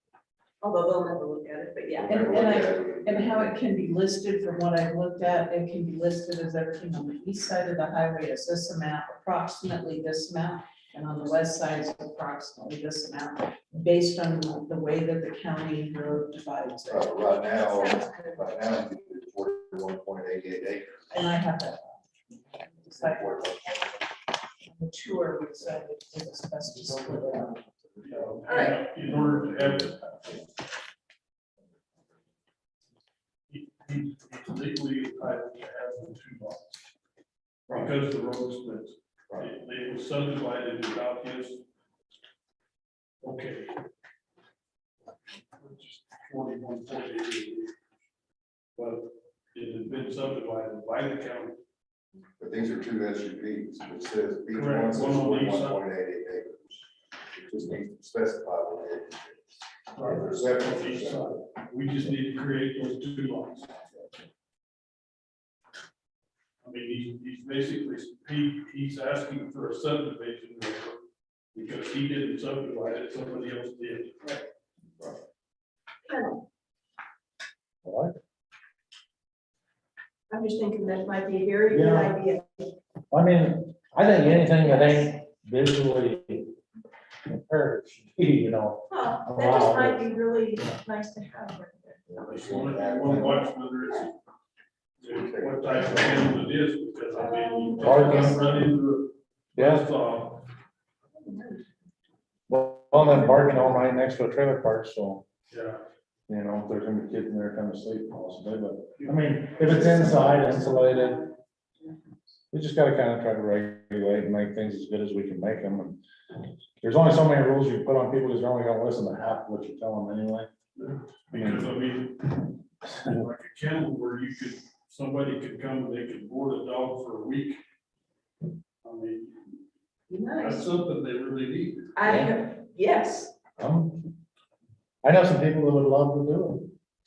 Although they'll never look at it, but yeah. And- and I- And how it can be listed, from what I've looked at, it can be listed as everything on the east side of the highway is this amount, approximately this amount. And on the west side is approximately this amount, based on the way that the county road divides it. Uh, Right now, Sounds good. right now, it's forty-one point eight eight acres. And I have that. It's like, The tour, we said it's best to split it up. All right, In order to advertise. He, he's legally entitled to have the two lots. Because the road splits, Right. They- they were subdivided without his. Okay. Forty-one, forty-eight. But it had been subdivided by the county, But these are two SUVs, which says each one Correct, says one on each forty-one side. point eight eight acres. It just needs to specify what it is. Or seven on each side. we just need to create those two lots. I mean, he's, he's basically, he, he's asking for a subdivision waiver because he didn't subdivide it, somebody else did. All I'm just thinking that might be a very good Yeah. idea. right. I mean, I think anything that ain't visually impaired, should be, you know, Huh, That just Wow. might be really nice to have. right there. If you want, if you want to watch whether it's what type of animal it is, because I mean, you don't run into a yeah, saw. well, well, then barking all night next to a trailer park, so, Yeah, you know, if there's gonna be kids in there kind of sleep possibly, but, I mean, if it's inside, insulated, we just gotta kind of try to regulate and make things as good as we can make them. and There's only so many rules you put on people, because they're only gonna listen to half of what you tell them anyway. because I mean, like a kennel where you could, somebody could come, and they could board a dog for a week. I mean, that's Nice. something they really need. I, yes, Um, I know some people that would love to do it.